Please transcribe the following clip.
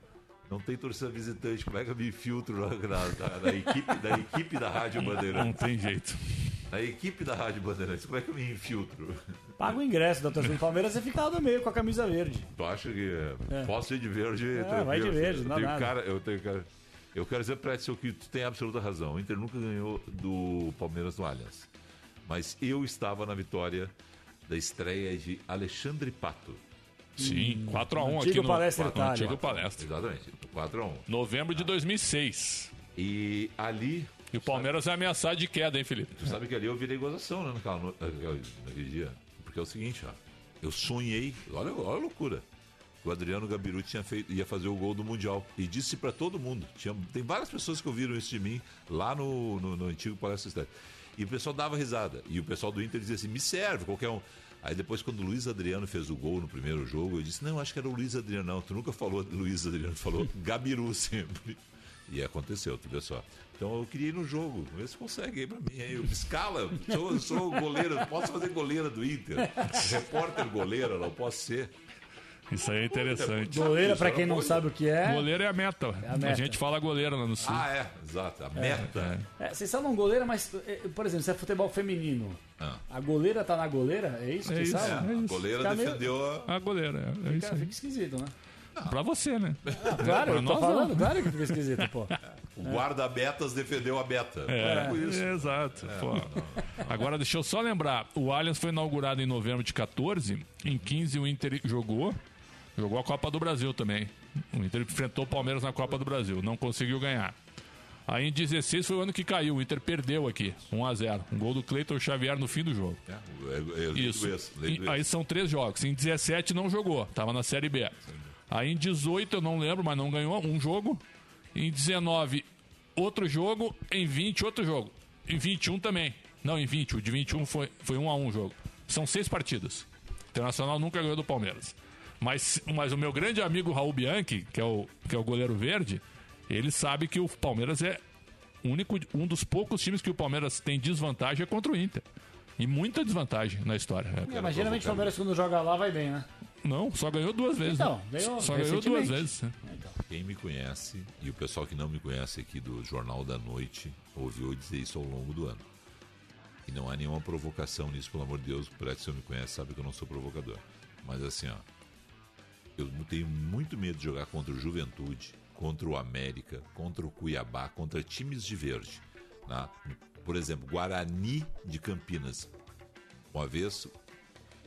Não tem torcida visitante, como é que eu me infiltro na, na- na equipe, da equipe da Rádio Bandeirantes? Não tem jeito. Na equipe da Rádio Bandeirantes, como é que eu me infiltro? Paga o ingresso da torcida do Palmeiras e fica lá no meio com a camisa verde. Tu acha que É. posso ir de verde? É, vai de verde, eu não tenho nada. cara, eu tenho cara. Eu quero dizer pra Edson que tu tem absoluta razão. O Inter nunca ganhou do Palmeiras no Allianz. Mas eu estava na vitória da estreia de Alexandre Pato. Sim, 4x1 aqui Antigo no, Palestra no Itália. antigo palestra. Exatamente, 4x1. Novembro de 2006. E ali. E o Palmeiras é ameaçado de queda, hein, Felipe? Tu sabe que ali eu virei gozação, né, naquela no- naquele, naquele dia. Porque é o seguinte, ó. Eu sonhei, olha, olha a loucura. O Adriano Gabiru tinha feito, ia fazer o gol do Mundial. E disse pra todo mundo. Tinha, tem várias pessoas que ouviram isso de mim lá no, no, no antigo Palestra Cidade. E o pessoal dava risada. E o pessoal do Inter dizia assim: me serve, qualquer um. Aí depois, quando o Luiz Adriano fez o gol no primeiro jogo, eu disse: não, acho que era o Luiz Adriano. Não, tu nunca falou Luiz Adriano, falou Gabiru sempre. E aconteceu, tu vê só. Então eu queria ir no jogo, vê se consegue aí pra mim. Aí, me escala, sou, sou goleiro, posso fazer goleira do Inter. Repórter goleira, não posso ser. Isso aí é interessante. Goleira, pra quem não sabe o que é. Goleiro é a meta. a a, meta. gente fala goleiro lá no sul. Ah, é, exato. A meta. É, vocês falam goleira, mas, é, por exemplo, se é futebol feminino, Ah. a goleira tá na goleira? É isso que É vocês isso, sabem? é isso. A goleira Fica meio- defendeu a. A goleira, é, é isso Fica, aí. fica esquisito, né? Pra você, né? Ah, claro, Pra eu tô nós, falando, não. claro que fica esquisito, pô. O guarda-betas defendeu a beta. É, Tipo isso. exato. É, pô. Agora, deixa eu só lembrar: o Allianz foi inaugurado em novembro de 14. Em 15, o Inter jogou. Jogou a Copa do Brasil também. O Inter enfrentou o Palmeiras na Copa do Brasil. Não conseguiu ganhar. Aí em 16 foi o ano que caiu. O Inter perdeu aqui, 1x0. Um gol do Cleiton Xavier no fim do jogo. É, é, é, Isso. esse, E- aí são três jogos. Em 17 não jogou, tava na Série B. Aí em 18 eu não lembro, mas não ganhou um jogo. Em 19, outro jogo. Em 20, outro jogo. Em 21 também. Não, em 20. O de 21 foi, foi um a um jogo. São seis partidas. O Internacional nunca ganhou do Palmeiras. Mas, mas o meu grande amigo Raul Bianchi, que é, o, que é o goleiro verde, ele sabe que o Palmeiras é único, um dos poucos times que o Palmeiras tem desvantagem é contra o Inter. E muita desvantagem na história. É, mas geralmente o Palmeiras quando joga lá vai bem, né? Não, só ganhou duas vezes. Então, né? ganhou só ganhou duas vezes. né? Quem me conhece e o pessoal que não me conhece aqui do Jornal da Noite ouviu dizer isso ao longo do ano. E não há nenhuma provocação nisso, pelo amor de Deus. Por que você me conhece, sabe que eu não sou provocador. Mas assim, ó. Eu tenho muito medo de jogar contra o Juventude, contra o América, contra o Cuiabá, contra times de verde. né? Por exemplo, Guarani de Campinas. Uma vez,